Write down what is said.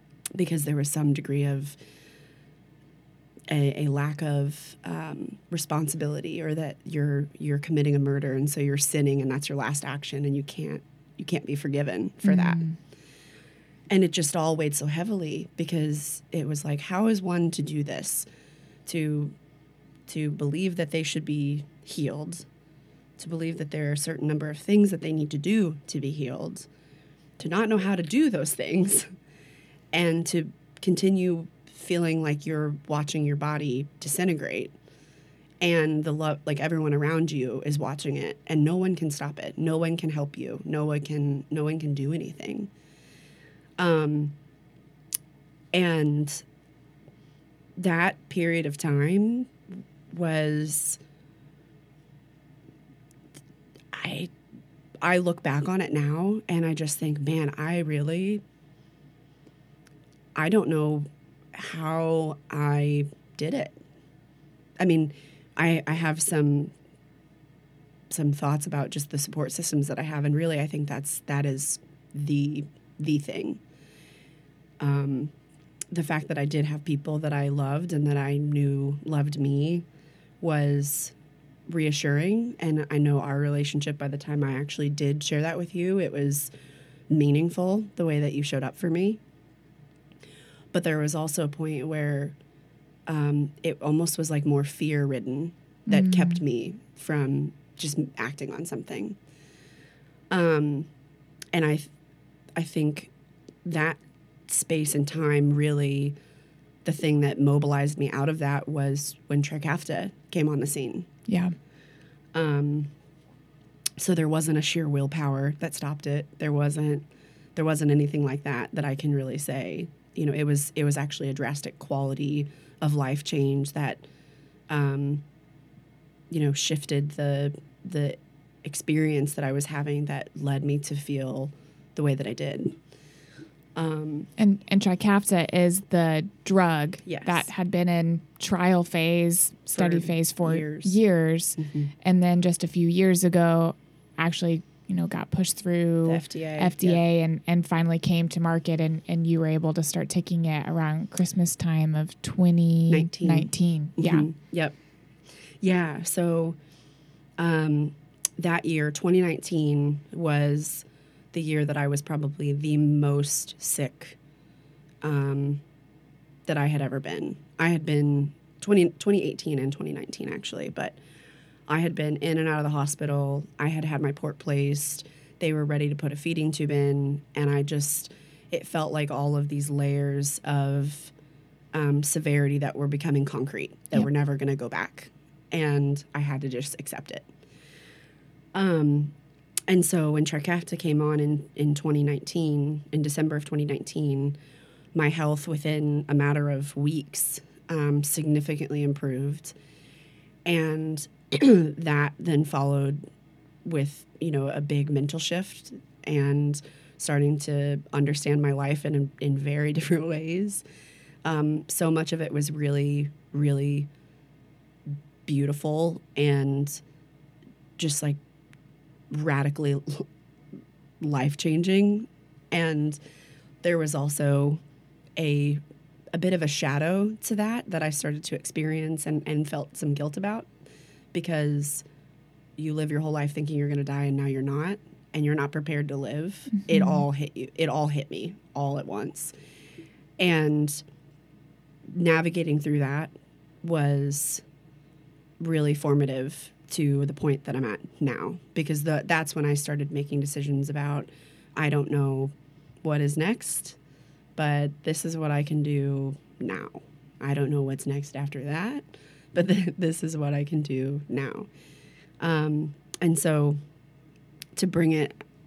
because there was some degree of a, a lack of um, responsibility, or that you're you're committing a murder, and so you're sinning, and that's your last action, and you can't you can't be forgiven for mm. that. And it just all weighed so heavily because it was like, how is one to do this? To to believe that they should be healed, to believe that there are a certain number of things that they need to do to be healed, to not know how to do those things, and to continue feeling like you're watching your body disintegrate. And the love like everyone around you is watching it and no one can stop it. No one can help you. No one can no one can do anything um and that period of time was I I look back on it now and I just think, man, I really I don't know how I did it. I mean, I I have some some thoughts about just the support systems that I have and really I think that's that is the the thing. Um, the fact that I did have people that I loved and that I knew loved me was reassuring. And I know our relationship, by the time I actually did share that with you, it was meaningful the way that you showed up for me. But there was also a point where um, it almost was like more fear ridden that mm-hmm. kept me from just acting on something. Um, and I, I think that space and time really the thing that mobilized me out of that was when Trikafta came on the scene. Yeah. Um, so there wasn't a sheer willpower that stopped it. There wasn't there wasn't anything like that that I can really say. You know, it was it was actually a drastic quality of life change that um, you know, shifted the the experience that I was having that led me to feel the way that I did. Um, And and Trikafta is the drug Yes. that had been in trial phase, study For phase for years. years, Mhm. and then just a few years ago, actually, you know, got pushed through The FDA, FDA and and finally came to market, and and you were able to start taking it around Christmas time of 2019. Yeah. Mhm. Yep. Yeah. So um, that year, 2019, was the year that I was probably the most sick um, that I had ever been. I had been 20, 2018 and 2019, actually, but I had been in and out of the hospital. I had had my port placed. They were ready to put a feeding tube in. And I just, it felt like all of these layers of um, severity that were becoming concrete, that Yep. were never going to go back. And I had to just accept it. Um, and so when Trikafta came on in, in 2019, in December of 2019, my health within a matter of weeks um, significantly improved. And that then followed with, you know, a big mental shift and starting to understand my life in, in very different ways. Um, so much of it was really, really beautiful and just like radically life changing. And there was also a a bit of a shadow to that that I started to experience and, and felt some guilt about because you live your whole life thinking you're gonna die and now you're not and you're not prepared to live. It mm-hmm. all hit you. It all hit me all at once. And navigating through that was really formative to the point that I'm at now because the, that's when I started making decisions about I don't know what is next, but this is what I can do now. I don't know what's next after that, but th- this is what I can do now. Um, and so to bring it